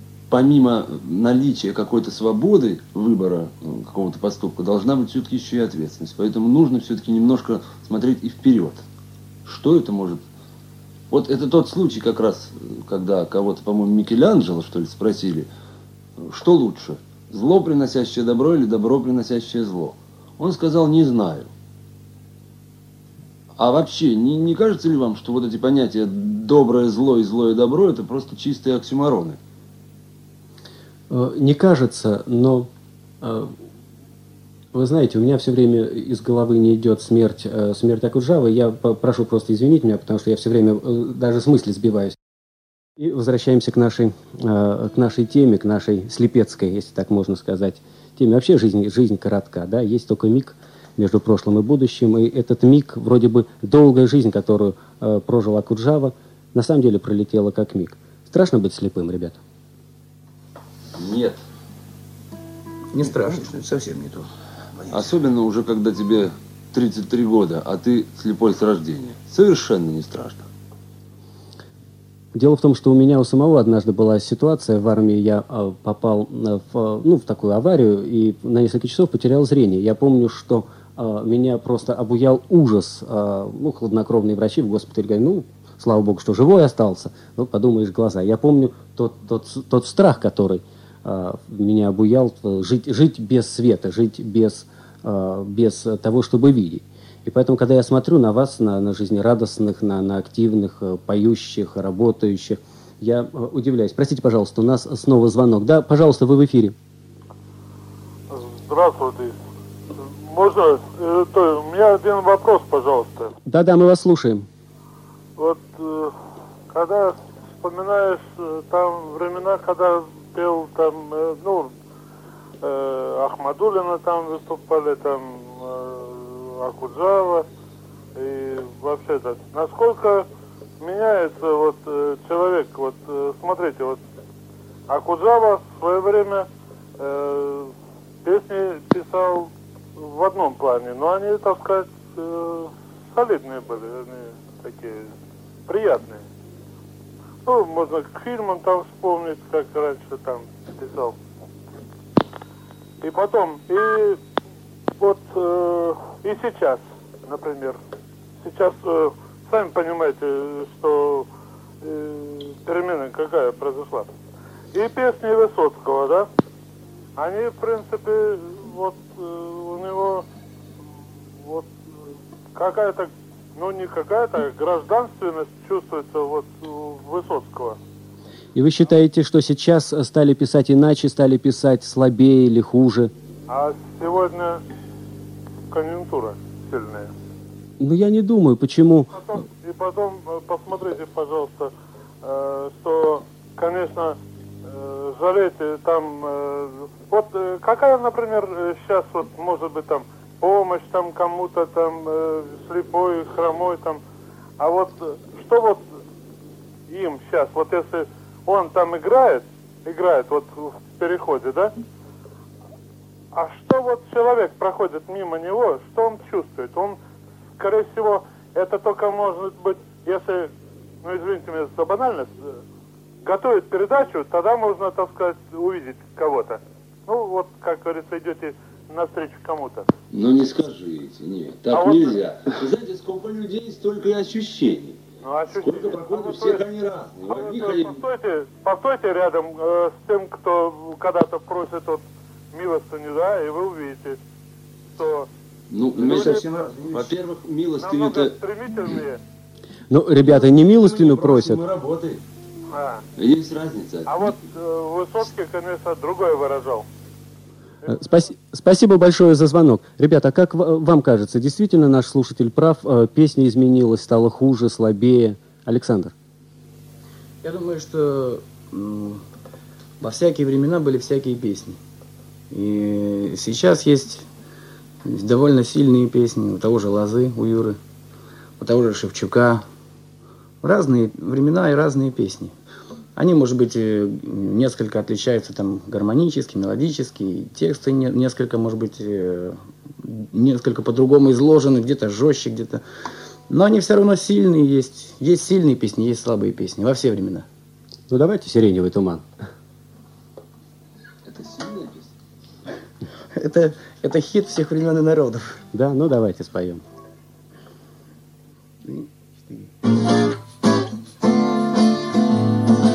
помимо наличия какой-то свободы выбора ну, какого-то поступка, должна быть все-таки еще и ответственность. Поэтому нужно все-таки немножко смотреть и вперед. Что это может вот это тот случай как раз, когда кого-то, по-моему, Микеланджело, что ли, спросили, что лучше, зло, приносящее добро или добро, приносящее зло. Он сказал, не знаю. А вообще, не, не кажется ли вам, что вот эти понятия доброе зло и злое добро это просто чистые оксюмороны? Э, не кажется, но э, вы знаете, у меня все время из головы не идет смерть, э, смерть Акуджавы. Я прошу просто извинить меня, потому что я все время э, даже с мысли сбиваюсь. И возвращаемся к нашей, э, к нашей теме, к нашей слепецкой, если так можно сказать, теме. Вообще жизнь, жизнь коротка, да, есть только миг между прошлым и будущим, и этот миг, вроде бы долгая жизнь, которую прожил Акуджава, на самом деле пролетела как миг. Страшно быть слепым, ребята? Нет. Не страшно, совсем не то. Особенно уже когда тебе 33 года, а ты слепой с рождения. Совершенно не страшно. Дело в том, что у меня у самого однажды была ситуация в армии, я а, попал э, в, ну, в такую аварию и на несколько часов потерял зрение. Я помню, что а, меня просто обуял ужас. А, ну, хладнокровные врачи в госпитале говорят, ну, слава богу, что живой остался. Ну, подумаешь, глаза. Я помню тот, тот, тот страх, который меня обуял, жить, жить без света, жить без Э, без того, чтобы видеть. И поэтому, когда я смотрю на вас, на, на жизнерадостных, на, на активных, э, поющих, работающих, я э, удивляюсь. Простите, пожалуйста, у нас снова звонок. Да, пожалуйста, вы в эфире. Здравствуйте. Можно, это, у меня один вопрос, пожалуйста. Да-да, мы вас слушаем. Вот, когда вспоминаешь там времена, когда пел там, ну, э, Ахмадулина там выступали, там э, Акуджава. И вообще так, насколько меняется вот э, человек, вот смотрите, вот Акуджава в свое время э, песни писал в одном плане, но они, так сказать, э, солидные были, они такие приятные. Ну, можно к фильмам там вспомнить, как раньше там писал. И потом, и вот э, и сейчас, например, сейчас э, сами понимаете, что э, перемена какая произошла. И песни Высоцкого, да, они, в принципе, вот э, у него вот какая-то, ну не какая-то, а гражданственность чувствуется вот у Высоцкого. И вы считаете, что сейчас стали писать иначе, стали писать слабее или хуже? А сегодня конъюнктура сильная. Ну, я не думаю, почему... Потом- и потом э, посмотрите, пожалуйста, э, что, конечно, э, жалейте там... э, вот э, какая, например, сейчас вот может быть там помощь там кому-то там э, слепой, хромой там, а вот э, что вот им сейчас, вот если он там играет, играет вот в переходе, да? А что вот человек проходит мимо него, что он чувствует? Он, скорее всего, это только может быть, если, ну извините меня за банальность, э, готовит передачу, тогда можно, так сказать, увидеть кого-то. Ну вот, как говорится, идете навстречу кому-то. Ну не скажите, нет, так А вот- нельзя. Вы знаете, сколько людей, столько и ощущений. Ну, а Сколько вот всех они разные. А одних они- постойте, постойте рядом э, с тем, кто когда-то просит вот милостыню, да, и вы увидите, что Ну, Ну, мы- совсем разные во-первых, милостыню намного это... стремительнее. Ну, ребята, не милостыню просят. Мы работаем. А, Есть разница. а вот э, Высоцкий, конечно, другое выражал. Э, спаси- Спасибо большое за звонок. Ребята, а как в- вам кажется, действительно наш слушатель прав? Э, Песня изменилась, стала хуже, слабее? Александр? Я думаю, что во всякие времена были всякие песни. И сейчас есть довольно сильные песни у того же Лозы, у Юры, у того же Шевчука. Разные времена и разные песни. Они, может быть, э, несколько отличаются там гармонически, мелодически, тексты не- несколько, может быть, э, несколько по-другому изложены, где-то жестче, где-то... Но они все равно сильные есть. Есть сильные песни, есть слабые песни во все времена. Ну, давайте «Сиреневый туман». Это сильная песня? Это, это хит всех времен и народов. Да, ну давайте споем.